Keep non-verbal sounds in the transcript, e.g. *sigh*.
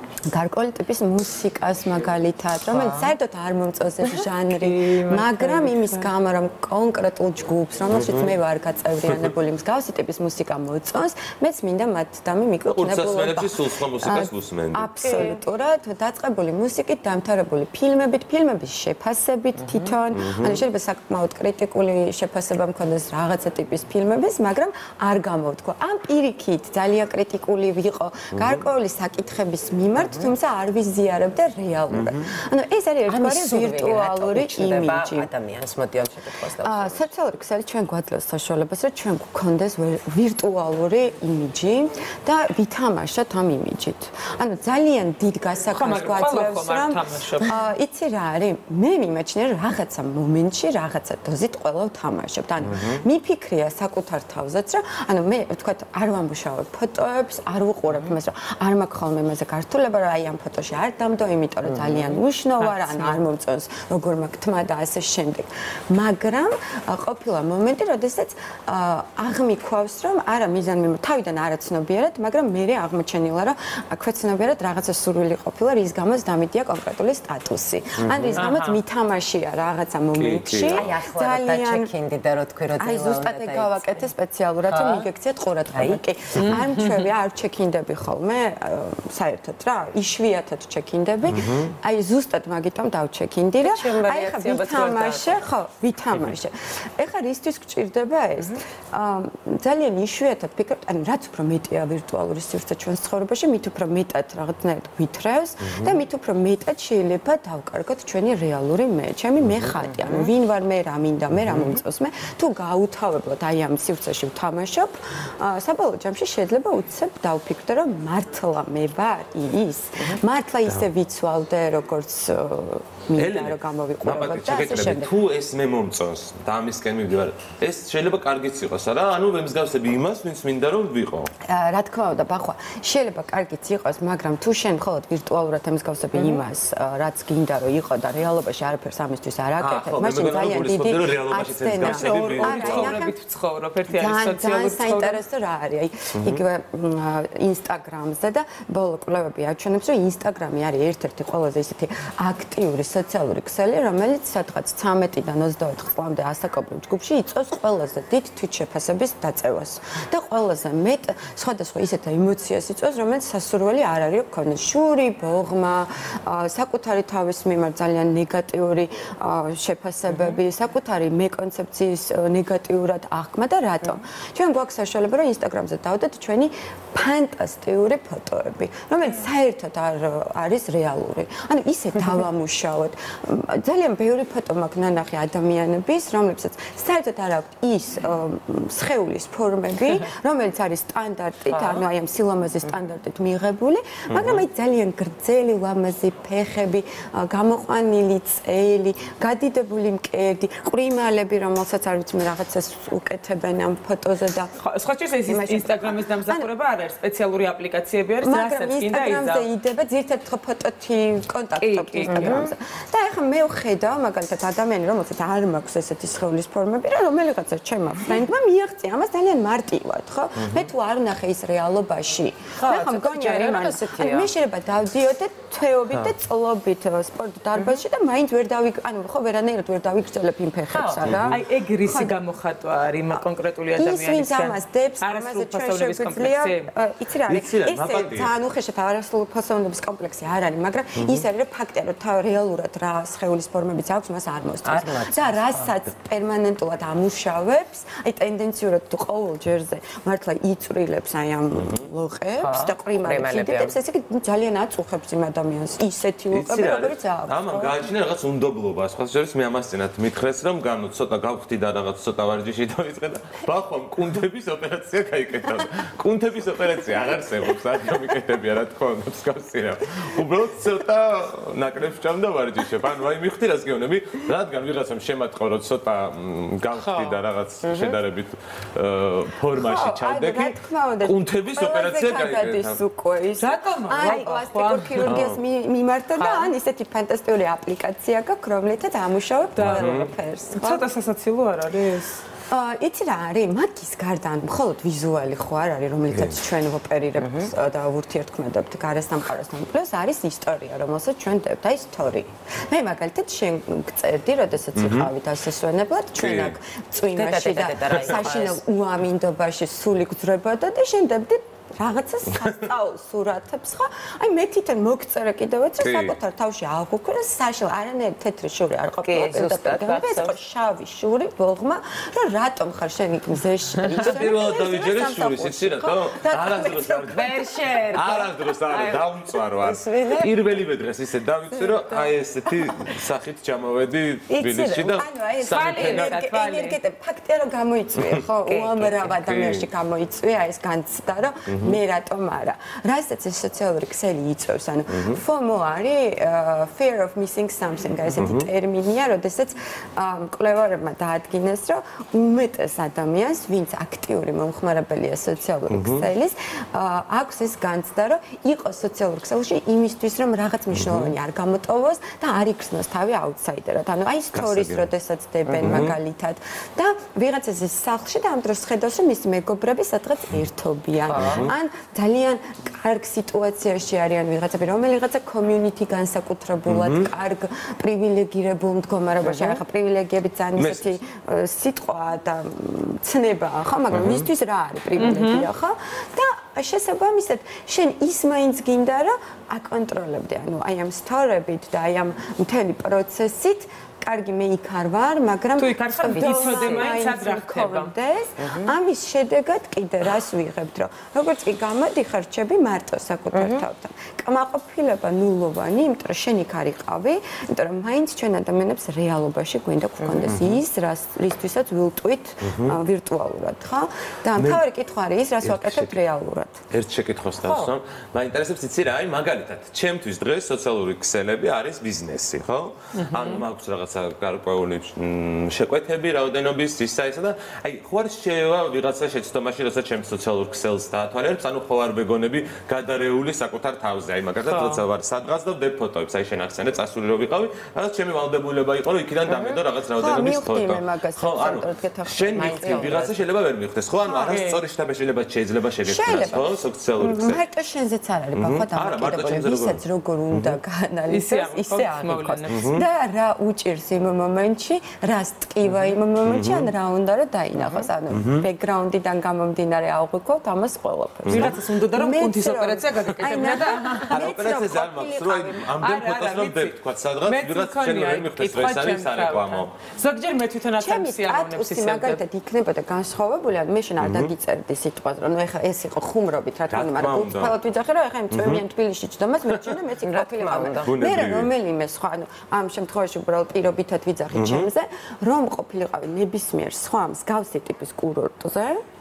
გარკვეული ტიპის მუსიკას მაგალითად, რომელიც საერთოდ არ მომწონს ეს *laughs* ჟანრი, მაგრამ იმის გამო რომ კონკრეტულ ჯგუფს, რომელშიც მე ვარ გაწევრიანებული, მსგავსი ტიპის მუსიკა მოწონს, მეც მინდა მათ დამი მიკუთვნებულობა. უცესმენებში სულ სხვა მუსიკას ვუსმენდი. აბსოლუტურად, დაწყებული მუსიკით, დამთავრებული ფილმებით, ფილმების შეფასებით თვითონ, ანუ შეიძლება საკმაოდ კრიტიკული შეფასება მქონდეს რაღაცა ტიპის ფილმების, მაგრამ არ გამოვთქვა. ამ პირიქით ძალიან კრიტიკული ვიყო. გარკვეული საკითხების მიმართ თუმცა არ ვიზიარებდა რეალურად. ანუ ეს არის ერთგვარი ვირტუალური იმიჯი ადამიანს მოდი ამ შეკითხვას და აა სოციალური ქსელი ჩვენ გვაძლევს საშუალებას რომ ჩვენ გვქონდეს ვირტუალური იმიჯი და ვითამაშოთ ამ იმიჯით. ანუ ძალიან დიდ გასაქმეს გვაძლევს რომ აა იცი რა არის? მე მიმაჩნია რომ რაღაცა მომენტში რაღაცა დოზით ყველა ვთამაშობთ. ანუ მიფიქრია საკუთარ თავზეც რომ ანუ მე ვთქვა არ ვამუშავებ ფოტოებს, არ ვუყურებ იმას რომ არ მაქვს ხოლმე იმაზე გართულება აი ამ ფოტოში არ დამდო, იმიტომ რომ ძალიან უშნო ვარ, ან არ მომწონს როგორ მაქვს თმა და ასე შემდეგ. მაგრამ ყოფილა მომენტი, როდესაც აღმიქვავს, რომ არა მიზან მიმ თავიდან არაცნობიერად, მაგრამ მე აღმოჩენილა, რომ ქვეცნობიერად რაღაცა სურვილი ყოფილა, რის გამოც დამიდია კონკრეტული სტატუსი. ან რის გამოც მითამაშია რაღაცა მომენტში. ძალიან ჩეკინდი და რო თქვი რომ აი ზუსტად ეგ გავაკეთე სპეციალურად, რომ მიგექციათ ყურადღება. კი. არ მჩვევი, არ ჩეკინდები ხოლმე საერთოდ რა, იშვიათად ჩეკინდები. აი ზუსტად მაგიტომ დავჩეკინდი რა. აი ხა ვითამაშე, ხო, ვითამაშე. ეხლა რისთვის გჭირდება ეს? აა ძალიან იშვიათად ფიქრობ, ანუ რაც უფრო მეტია ვირტუალური სივრცე ჩვენს ცხოვრებაში, მით უფრო მეტად რაღაცნაირად ვითრევს და მით უფრო მეტად შეიძლება დავკარგოთ ჩვენი რეალური მე, ჩემი მე ხატი. ანუ ვინ ვარ მე, რა მინდა მე, რა მომწონს მე, თუ გაუთავებლად აი ამ სივრცეში ვთამაშობ, აა საბოლოო ჯამში შეიძლება უცებ დავფიქრდე, რომ მართლა მე ვარ ის მართლა ისე ვიცვალდე როგორც მინდა რომ გამოვიყურებოდ და ასე შემდეგ. თუ ეს მე მომწონს და ამისკენ მივიდივარ, ეს შეიძლება კარგიც იყოს, არა? ანუ მე მსგავსები იმას, ვინც მინდა რომ ვიყო. რა თქმა უნდა, ბახვა, შეიძლება კარგიც იყოს, მაგრამ თუ შენ მხოლოდ ვირტუალურად მსგავსები იმას, რაც გინდა რომ იყო და რეალობაში არაფერს ამისთვის არ აკეთებ, მაშინ ძალიან დიდი ცხოვრებით ცხოვრობ, ერთი არის სოციალური ცხოვრება. ძალიან საინტერესო რა არის, აი იგივე ინსტაგრამზე და ბოლო კვლევები აჩვენებს, რომ ინსტაგრამი არის ერთ-ერთი ყველაზე ისეთი აქტიური სოციალური ქსელი, რომელიც სადღაც 13-დან 24 წლამდე ასაკობრივ ჯგუფში იწვევს ყველაზე დიდ თვითშეფასების დაწევას. და ყველაზე მეტ სხვადასხვა ისეთ ემოციას იწვევს, რომელიც სასურველი არ არის. გქონდეს შური, ბოღმა, საკუთარი თავის მიმართ ძალიან ნეგატიური შეფასებები, საკუთარი მე კონცეფციის ნეგატიურად აღქმა და რატომ? ჩვენ გვაქვს საშუალება, რომ ინსტაგრამზე დავდეთ ჩვენი ფანტასტიკური ფოტოები, რომელიც საერთოდ არ არის რეალური. ანუ ისე დავამუშავოთ. ძალიან ბევრი ფოტო მაქვს ნანახი ადამიანების, რომლებსაც საერთოდ არ აქვს ის სხეულის ფორმები, რომელიც არის სტანდარტით, ანუ აი ამ სილამაზის სტანდარტით მიღებული, მაგრამ აი ძალიან გრძელი ლამაზი ფეხები, გამოყვანილი წელი, გადიდებული მკერდი, ყრიმალები, რომელსაც არ ვიცი მე რაღაცას უკეთებენ ამ ფოტოზე და სხვა შეიძლება ის ინსტაგრამის დამზადება არ არის სპეციალური აპლიკაციები არის რასაც კიდე იზა. ინსტაგრამზე იდება ზირთად ხო ფოტოთი კონტაქტობთ ინსტაგრამზე. და ეხლა მე ვხედავ მაგალითად ადამიანი რომელსაც არ მაქვს ესეთი სხეულის ფორმები რა რომელიღაცა ჩემმა ფრენდმა მიაღწია ამას ძალიან მარტივად ხო? მე თუ არ ნახე ის რეალობაში. მე ხომ გონია იმან მე შეიძლება დავდიოდე თეობით და წლობით სპორტ დარბაზში და მაინც ვერ დავი ანუ ხო ვერანაირად ვერ დავიგრძელებ იმ ფეხებს არა? აი ეგ რისი გამოხატვა არის იმ კონკრეტული ადამიანისგან? ის ამას დებს ამაზე ჩვენ შეგვიძლია იცი რა არის? ეს ძალიან უხეშად არასრული ფასოვნების კომპლექსი არ არის, მაგრამ ის არის რომ ფაქტია რომ თა რეალურად რა სხეულის ფორმებიც აქვს, მას არ მოსწონს. და რასაც პერმანენტულად ამუშავებს, აი ტენდენციურად თუ ყოველ ჯერზე მართლა იწვრილებს აი ამ ლოყებს და ყრიმალებს იდებს, ესე იგი ძალიან აწუხებს იმ ადამიანს ისეთი ლოყები, როგორიც აქვს. ამან გააჩინა რაღაც უნდობლობა, სხვა შორის მე ამას წინათ მითხრეს რომ განუ ცოტა გავხდი და რაღაც ცოტა ვარჯიში დავიწყე და ბახვა კუნთების ოპერაცია გაიკეთა. კუნთების ოპერაცია აღარ არსებობს, არ გამიკეთებია რა თქმა უნდა, მსგავსი რა. უბრალოდ ცოტა ნაკრებს ჭამდა ვარჯიშებ. ანუ აი მიხდი რას გეუბნები, რადგან ვიღაცამ შემატყო რომ ცოტა გავხდი და რაღაც შედარებით ფორმაში ჩავდექი. კუნთების ოპერაცია გაიგეთ. უკვე ის. აი პლასტიკურ ქირურგიას მიმართა და ან ისეთი ფანტასტიკური აპლიკაცია გაქვს, რომლითაც ამუშავებ ყველაფერს. ცოტა სასაცილო არ არის? იცი რა არის? მაგის გარდა მხოლოდ ვიზუალი ხო არ არის, რომლითაც ჩვენ ოპერირებთ და ურთიერთქმედებთ გარესამყაროსთან. პლუს არის ისტორია, რომელსაც ჩვენ დებთ, აი სტორი. მე მაგალითად შენ გწერდი, როდესაც იყავით ასესვენებლად, ჩვენ აქ წვიმაში და საშინო უამინდობაში სული გძრებოდა და შენ დებდი რაღაცა სასწაულ სურათებს ხო? აი მე თვითონ მოგწერა კიდევაც რომ საკუთარ თავში აღვქვა საშილ არანაირი თეთრი შური არ ყოფილა პედაგოგები ეს ხო შავი შური ბოღმა რომ რატომ ხარ შენ იქ მზეში? *laughs* ისე პირველად დავიჯერე შური სიცი რა თო არასდროს არ ვერ შენ არასდროს არ დაუმწვარო არ პირველივე დღეს ისე დავიწყე რომ აი ესეთი სახით ჩამოვედი თბილისში და ენერგეტიკა ფაქტია რომ გამოიწვია ხო? უამრავ ადამიანში გამოიწვია ეს განცდა რომ მე რატომ არა. რასაც ეს სოციალური ქსელი იწევს, ანუ FOMO არის fear of missing something, ესეთი ტერმინია, როდესაც მკვლევარებმა დაადგინეს, რომ უმეტეს ადამიანს, ვინც აქტიური მომხმარებელია სოციალური ქსელის, აქვს ეს განცდა, რომ იყოს სოციალურ ქსელში იმისთვის, რომ რაღაც მნიშვნელოვანი არ გამოტოვოს და არ იქნოს თავი აუთსაიდერად. ანუ აი stories, როდესაც დებენ მაგალითად და ვიღაცას ეს სახლში და ამ დროს ხედავს, რომ მისი მეგობრები სადღაც ერთობიან. ან ძალიან კარგ სიტუაციაში არიან ვიღაცები, რომელიღაცა community განსაკუთრებულად კარგ პრივილეგირებულ მდგომარეობაში, ახლა პრივილეგიები ძალიან ისეთი სიტყვა და ცნებაა, ხო, მაგრამ მისთვის რა არის პრივილეგია, ხო? და შესაბამისად, შენ ის მაინც გინდა რა აკონტროლებდე, ანუ აი ამ სტორებით და აი ამ მთელი პროცესით კარგი მე იქ არ ვარ, მაგრამ თუ იქ არ ხარ, ვიცოდე მაინც რა ხდება. ამის შედეგად კიდე რას ვიღებთ, რომ როგორც კი გამოდიხარ, რჩები მარტო საკუთარ თავთან. კმაყოფილება ნულოვანი, იმიტომ რომ შენ იქ არიყავი, იმიტომ რომ მაინც ჩვენ ადამიანებს რეალობაში გვინდა გქონდეს ის, რის რისთვისაც ვილტვით ვირტუალურად, ხო? და მთავარი კითხვა არის ის, რას ვაკეთებ რეალურად. ერთ შეკითხვას დავსვამ. მაინტერესებს იცი რა, აი მაგალითად, ჩემთვის დღეს სოციალური ქსელები არის ბიზნესი, ხო? ანუ მაქვს რაღაც რაღაცა გარკვეული შეკვეთები, რაოდენობის ისა ისა და აი ხო არ შეიძლება ვიღაცა შეცდომაში, როცა ჩემს სოციალურ ქსელს დაათვალიერებს, ანუ ხო არ ვეგონები გადარეული საკუთარ თავზე. აი მაგალითად, როცა ვარ სადღაც და ვდებ ფოტოებს, აი შენ ახსენე, წასული რო ვიყავი, რაღაც ჩემი ვალდებულება იყო, რომ იქიდან დამედო რაღაც რაოდენობის ფოტო. ხო, ანუ შენ მიხდი ვიღაცა შეიძლება ვერ მიხდეს, ხო? ანუ არასწორი შტაბი შეიძლება შეიძლება შეგეცნას, ხო? სოციალური ქსელი. მარტო შენზეც არ არის, ბახვა დამოკიდებული, ვისაც როგორ უნდა გაანალიზოს, ისე აღიქოს. და რა უჭირ მისცირს იმ მომენტში, რას ტკივა იმ მომენტში, ან რა უნდა რომ დაინახოს. ანუ ბექგრაუნდიდან გამომდინარე აღვიქვოთ ამას ყველაფერს. ვიღაცას უნდა რომ კუნთის ოპერაცია გადაკეთებინა და *laughs* არა ოპერაციაზე არ მაქვს. რომ ამდენ ფოტოს რომ დებ თქვა სადღაც ვიღაც შენ ვერ მიხვდეს რომ ეს არის სარეკლამო. ზოგჯერ მე თვითონაც ამ სიამოვნებს ისე მაგალითად იქნებოდა განსხვავებული, ან მე შენ არ დაგიწერდი სიტყვას, რომ ეხა ეს იყო ხუმრობით, რა თქმა უნდა, მაგრამ უცხოელად ვიძახე რომ ეხა იმ წვევიან თბილისში ჯდომას მე ჩვენ მეც იქ ყოფილიყავი. მე რომელიმე სხვა, ანუ ამ შემთხვევაში უბრალოდ პირობითად ვიძახი ჩემზე, რომ ყოფილიყავი ნებისმიერ სხვა მსგავსი ტიპის კურორტზე.